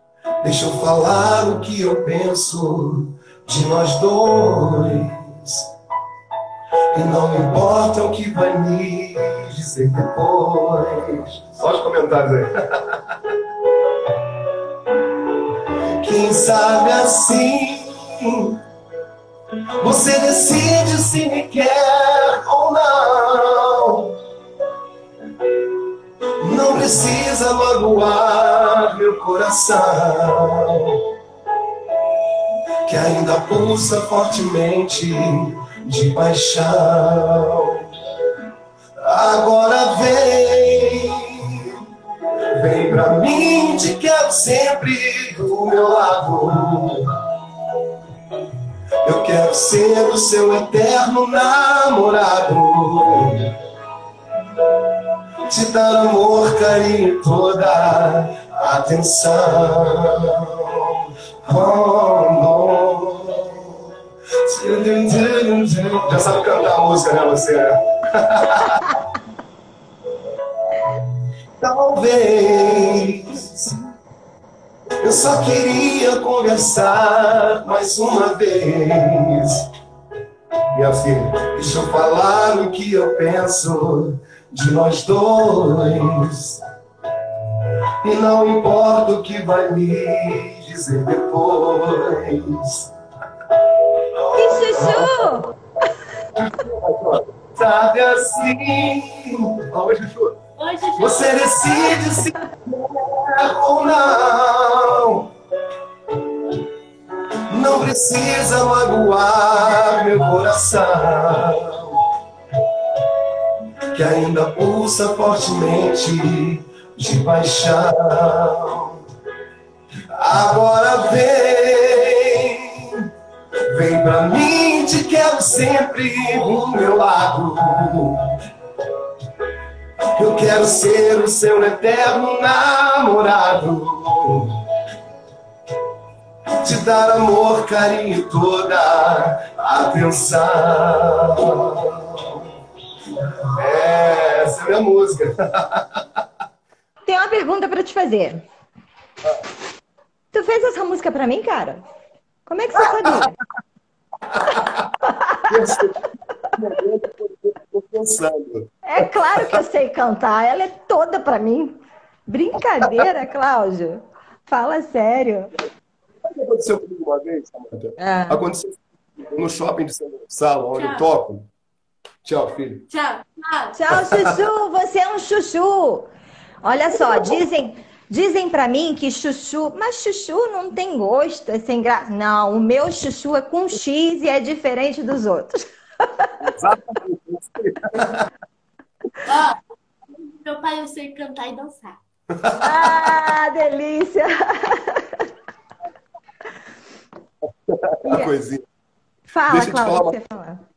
Deixa eu falar o que eu penso de nós dois. E não importa o que vai me dizer depois. Só os comentários aí. Quem sabe assim você decide se me quer ou não. Não precisa magoar meu coração, que ainda pulsa fortemente de paixão. Agora vem, vem pra mim, te quero sempre do meu lado. Eu quero ser o seu eterno namorado. Te dar amor, carinho, toda atenção. Oh, Já sabe cantar a música, né, você? Talvez eu só queria conversar mais uma vez. Minha filha, deixa eu falar o que eu penso de nós dois. E não importa o que vai me dizer depois. Que chuchu! Sabe assim? Oi, chuchu. Você decide se quer ou não. Não precisa magoar meu coração, que ainda pulsa fortemente de paixão. Agora vem, vem pra mim, te quero sempre do meu lado eu quero ser o seu eterno namorado. Te dar amor, carinho e toda atenção. É, essa é a minha música. Tem uma pergunta para te fazer. Tu fez essa música para mim, cara? Como é que você sabia? pensando. É claro que eu sei cantar, ela é toda para mim. Brincadeira, Cláudio. Fala sério. Sabe o que aconteceu comigo uma vez, Samanta? É. Aconteceu no shopping de São sala onde eu toco. Tchau, filho. Tchau. Tchau, Chuchu. Você é um chuchu. Olha só, dizem, dizem para mim que chuchu, mas chuchu não tem gosto, é sem graça. Não, o meu chuchu é com X e é diferente dos outros. Exatamente. ah, meu pai eu sei cantar e dançar. Ah, delícia! A coisinha. Fala, Deixa Cláudia, falar, você falar.